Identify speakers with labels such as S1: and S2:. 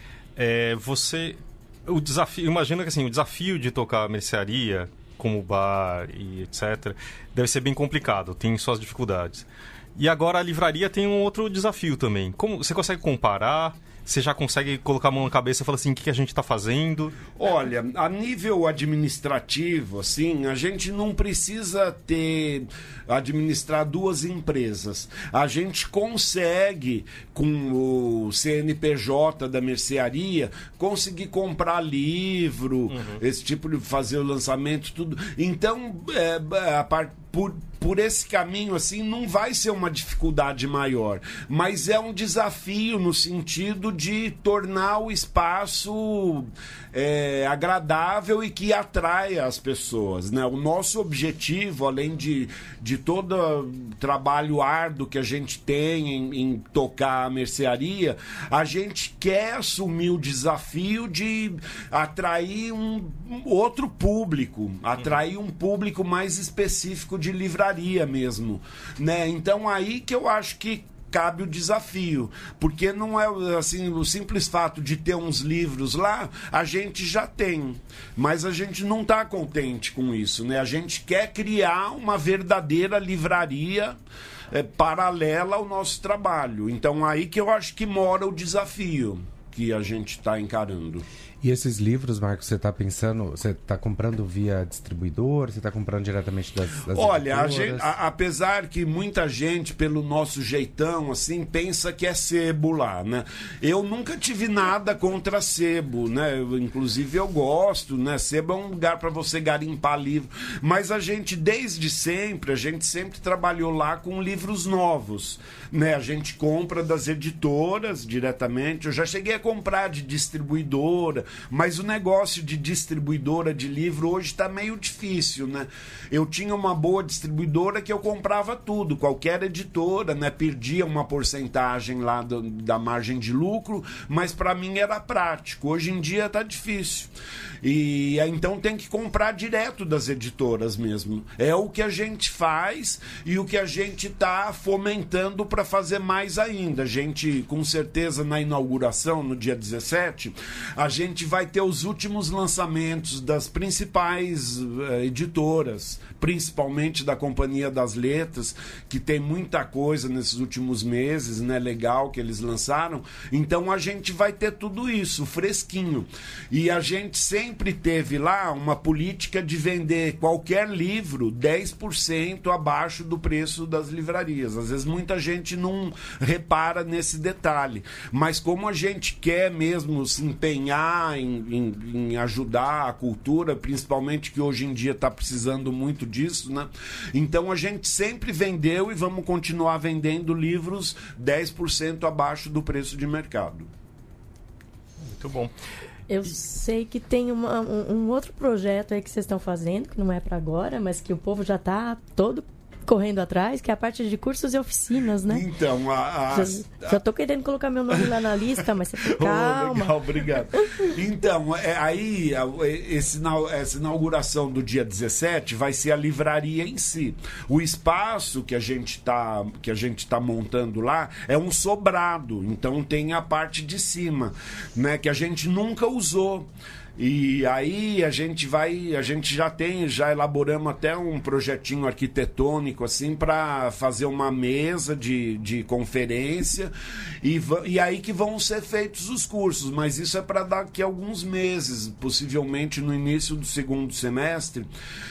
S1: é, você. O desafio. Imagina que assim, o desafio de tocar mercearia, como bar e etc., deve ser bem complicado, tem suas dificuldades. E agora a livraria tem um outro desafio também. Como você consegue comparar? Você já consegue colocar a mão na cabeça e falar assim, o que, que a gente está fazendo?
S2: Olha, a nível administrativo, assim, a gente não precisa ter administrar duas empresas. A gente consegue, com o CNPJ da mercearia, conseguir comprar livro, uhum. esse tipo de fazer o lançamento, tudo. Então, é, a parte por, por esse caminho assim não vai ser uma dificuldade maior, mas é um desafio no sentido de tornar o espaço é, agradável e que atraia as pessoas. Né? O nosso objetivo, além de, de todo trabalho árduo que a gente tem em, em tocar a mercearia, a gente quer assumir o desafio de atrair um outro público, atrair um público mais específico de livraria mesmo, né? Então aí que eu acho que cabe o desafio, porque não é assim o simples fato de ter uns livros lá, a gente já tem, mas a gente não está contente com isso, né? A gente quer criar uma verdadeira livraria é, paralela ao nosso trabalho. Então aí que eu acho que mora o desafio que a gente está encarando.
S3: E esses livros, Marcos, você está pensando, você está comprando via distribuidor, você está comprando diretamente das, das
S2: Olha, a gente, a, apesar que muita gente, pelo nosso jeitão, assim, pensa que é sebo lá, né? Eu nunca tive nada contra sebo, né? Eu, inclusive eu gosto, né? Sebo é um lugar para você garimpar livro. Mas a gente, desde sempre, a gente sempre trabalhou lá com livros novos, né? A gente compra das editoras diretamente. Eu já cheguei a comprar de distribuidora, mas o negócio de distribuidora de livro hoje está meio difícil, né? Eu tinha uma boa distribuidora que eu comprava tudo, qualquer editora, né? Perdia uma porcentagem lá do, da margem de lucro, mas para mim era prático. Hoje em dia está difícil. E então tem que comprar direto das editoras mesmo. É o que a gente faz e o que a gente está fomentando para fazer mais ainda. A gente, com certeza, na inauguração, no dia 17, a gente vai ter os últimos lançamentos das principais uh, editoras, principalmente da Companhia das Letras, que tem muita coisa nesses últimos meses, né? Legal que eles lançaram. Então a gente vai ter tudo isso fresquinho. E a gente sempre teve lá uma política de vender qualquer livro 10% abaixo do preço das livrarias. Às vezes muita gente não repara nesse detalhe. Mas como a gente quer mesmo se empenhar em, em, em ajudar a cultura, principalmente que hoje em dia está precisando muito disso, né? Então a gente sempre vendeu e vamos continuar vendendo livros 10% abaixo do preço de mercado.
S1: Muito bom.
S4: Eu sei que tem uma, um, um, outro projeto aí que vocês estão fazendo, que não é para agora, mas que o povo já está todo correndo atrás, que é a parte de cursos e oficinas, né?
S2: Então, a,
S4: a, já, tô querendo colocar meu nome lá na lista, mas você fica calma.
S2: Oh, legal, obrigado. Então, é, aí, esse, essa inauguração do dia 17 vai ser a livraria em si. O espaço que a gente tá, que a gente tá montando lá é um sobrado, então tem a parte de cima, né, que a gente nunca usou. E aí a gente vai, a gente já tem, já elaboramos até um projetinho arquitetônico assim para fazer uma mesa de, de conferência e, e aí que vão ser feitos os cursos, mas isso é para daqui a alguns meses, possivelmente no início do segundo semestre.